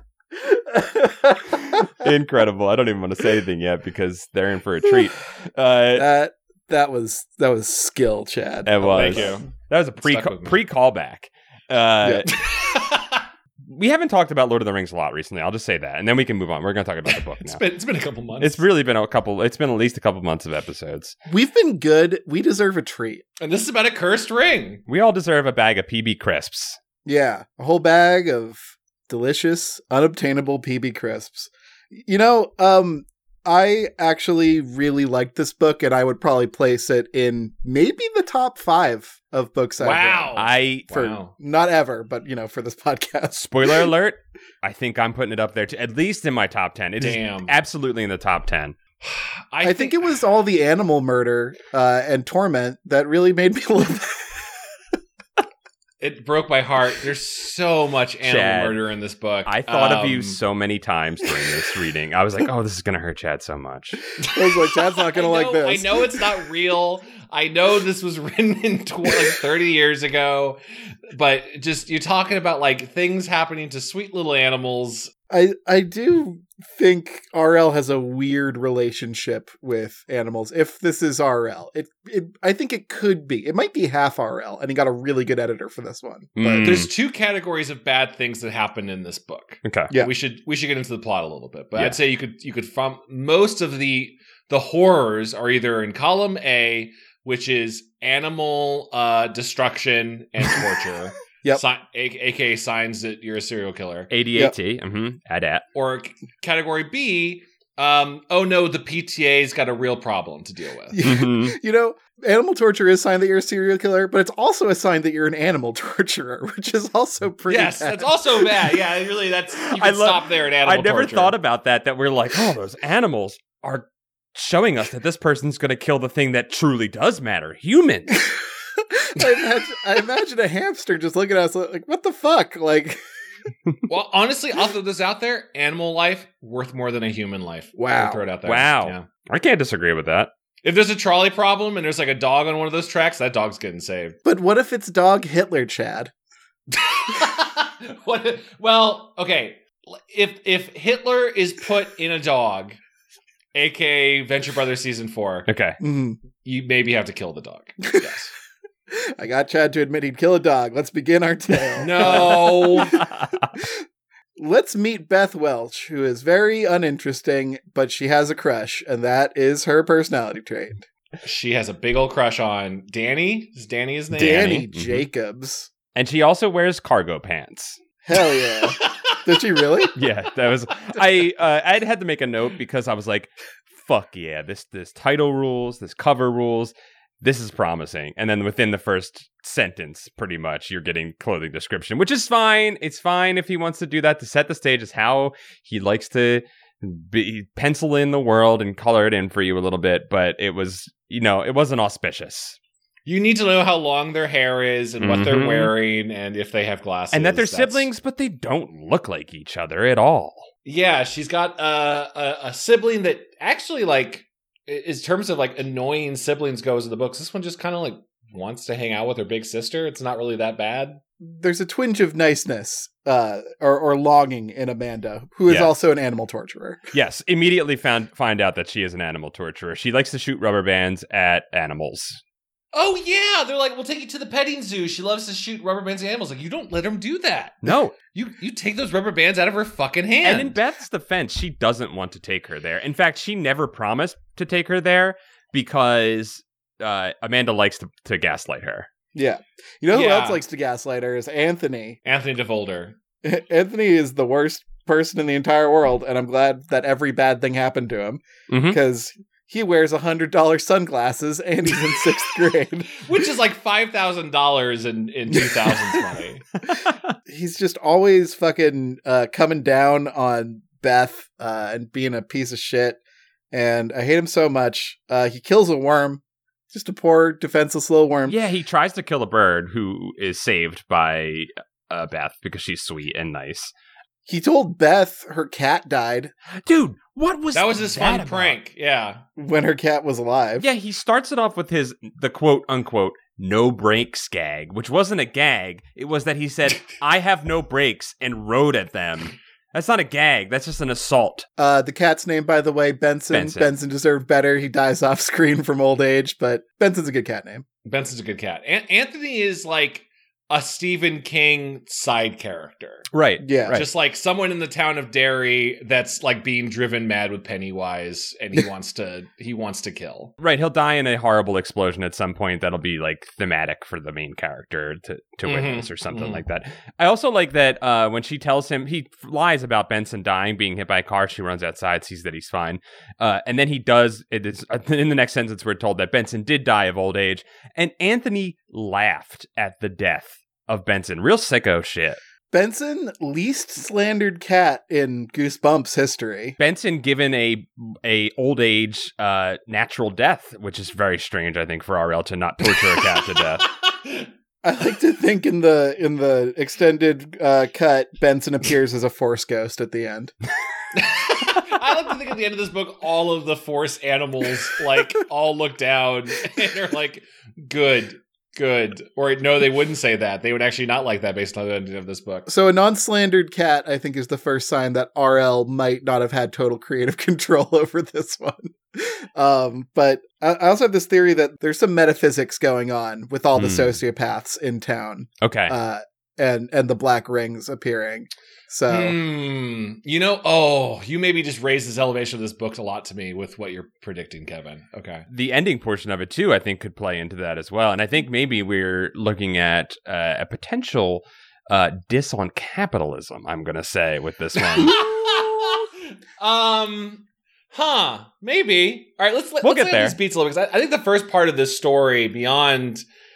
incredible. I don't even want to say anything yet because they're in for a treat. Uh, that that was that was skill, Chad. it was. Thank you. That was a pre Stuck with me. pre callback. Uh, Yeah. We haven't talked about Lord of the Rings a lot recently. I'll just say that, and then we can move on. We're going to talk about the book It's now. been it's been a couple months. It's really been a couple. It's been at least a couple months of episodes. We've been good. We deserve a treat. and this is about a cursed ring. We all deserve a bag of PB crisps. Yeah, a whole bag of delicious, unobtainable PB crisps. You know, um, I actually really liked this book, and I would probably place it in maybe the top five of books. I've read. Wow. I For Oh, Wow. not ever, but you know, for this podcast. spoiler alert. I think I'm putting it up there too, at least in my top ten. It is Damn. absolutely in the top ten. I, think, it was all the animal murder uh, and torment that really made me love. it broke my heart. There's so much animal Chad, murder in this book. I thought of Um, you so many times during this reading. I was like, "Oh, this is gonna hurt Chad so much." I was like, Chad's not gonna I like know- this. I know it's not real. I know this was written in tw- like 30 years ago, but just you're talking about like things happening to sweet little animals. I I do think RL has a weird relationship with animals. If this is RL, it it I think it could be. It might be half RL, and he got a really good editor for this one. But Mm. There's two categories of bad things that happen in this book. Okay, Yeah. We should we should get into the plot a little bit, but Yeah. I'd say you could you could from most of the the horrors are either in column A, which is animal uh, destruction and torture. Yep. Si- a- aka signs that you're a serial killer. ADAT. Mm-hmm. Add at. or c- category B, um, oh no, the PTA's got a real problem to deal with. Mhm. You know, animal torture is a sign that you're a serial killer, but it's also a sign that you're an animal torturer, which is also pretty. yes, bad. that's also bad. Yeah, really, that's you can I love- stop there at animal I never torture. thought about that. That we're like, "Oh, those animals are." Showing us that this person's going to kill the thing that truly does matter, humans. I, imagine, I imagine a hamster just looking at us like, "What the fuck?" Like, well, honestly, I'll throw this out there: animal life worth more than a human life. Wow. I'll throw it out there. Wow. Yeah. I can't disagree with that. If there's a trolley problem and there's like a dog on one of those tracks, that dog's getting saved. but what if it's dog Hitler, Chad? what? Well, okay. If if Hitler is put in a dog, aka Venture Brothers season four, Okay. Mm. you maybe have to kill the dog. Yes. I got Chad to admit he'd kill a dog. Let's begin our tale. No. Let's meet Beth Welch, who is very uninteresting, but she has a crush, and that is her personality trait. she has a big old crush on Danny. Is Danny his name? Danny, Mhm. Jacobs. and she also wears cargo pants. Hell yeah. Did she really? yeah, that was I. Uh, I had to make a note because I was like, "Fuck yeah, this this title rules, this cover rules, this is promising." And then within the first sentence, pretty much, you're getting clothing description, which is fine. It's fine if he wants to do that to set the stage. Is how he likes to be, pencil in the world and color it in for you a little bit. But it was, you know, it wasn't auspicious, You need to know how long their hair is and what they're Mhm. wearing and if they have glasses. and that they're That's- siblings, but they don't look like each other at all. Yeah, she's got a, a, a sibling that actually, like, i- in terms of like annoying siblings goes in the books, this one just kind of like wants to hang out with her big sister. It's not really that bad. There's a twinge of niceness uh, or, or longing in Amanda, who is Yeah. also an animal torturer. Yes, immediately found find out that she is an animal torturer. She likes to shoot rubber bands at animals. Oh yeah, they're like, we'll take you to the petting zoo. She loves to shoot rubber bands at animals. Like, you don't let them do that. No, You you take those rubber bands out of her fucking and hand. in Beth's defense, she doesn't want to take her there. In fact, she never promised to take her there because uh, Amanda likes to, to gaslight her. Yeah. You know who Yeah. else likes to gaslight her is Anthony. Anthony DeVolder. Anthony is the worst person in the entire world, and I'm glad that every bad thing happened to him because he wears $100 sunglasses and he's in sixth grade. which is like five thousand dollars in in two thousands money. he's just always fucking uh, coming down on Beth uh, and being a piece of shit. And I hate him so much. Uh, he kills a worm, just a poor, defenseless little worm. Yeah, he tries to kill a bird who is saved by uh, Beth because she's sweet and nice. He told Beth her cat died Dude, what was That was his fun about? prank. Yeah, when her cat was alive. Yeah, he starts it off with his the quote unquote no brakes gag, which wasn't a gag. It was that he said, "I have no brakes," and rode at them. That's not a gag. That's just an assault. Uh, the cat's name, by the way, Benson. Benson. Benson. deserved better. He dies off screen from old age, but Benson's a good cat name. Benson's a good cat. An- Anthony is like a Stephen King side character. Right. Yeah. Right. Just like someone in the town of Derry that's like being driven mad with Pennywise, and he wants to he wants to kill. Right. He'll die in a horrible explosion at some point. That'll be like thematic for the main character to to Mhm. witness or something Mhm. like that. I also like that uh, when she tells him he lies about Benson dying, being hit by a car. She runs outside, sees that he's fine, uh, and then he does. It is uh, in the next sentence we're told that Benson did die of old age, and Anthony laughed at the death of Benson. Real sicko shit. Benson least slandered cat in Goosebumps history. Benson given a a old age uh, natural death, which is very strange, I think, for RL to not torture a cat to death. I like to think in the in the extended uh, cut, Benson appears as a force ghost at the end. I like to think at the end of this book, all of the force animals like all look down and are like, "Good, good." Or no, they wouldn't say that. They would actually not like that based on the ending of this book. So a non-slandered cat, I think, is the first sign that RL might not have had total creative control over this one. Um, but I I also have this theory that there's some metaphysics going on with all the Hmm. Eh. sociopaths in town, Okay. uh, and and the black rings appearing. So Hmm. you know, oh, you maybe just raised this elevation of this book a lot to me with what you're predicting, Kevin. Okay. the ending portion of it too, I think, could play into that as well. And I think maybe we're looking at uh, a potential uh, diss on capitalism. I'm going to say with this one. um, huh? Maybe. All right. Let's let, We'll us get let there. these beats a little because I, I think the first part of this story, beyond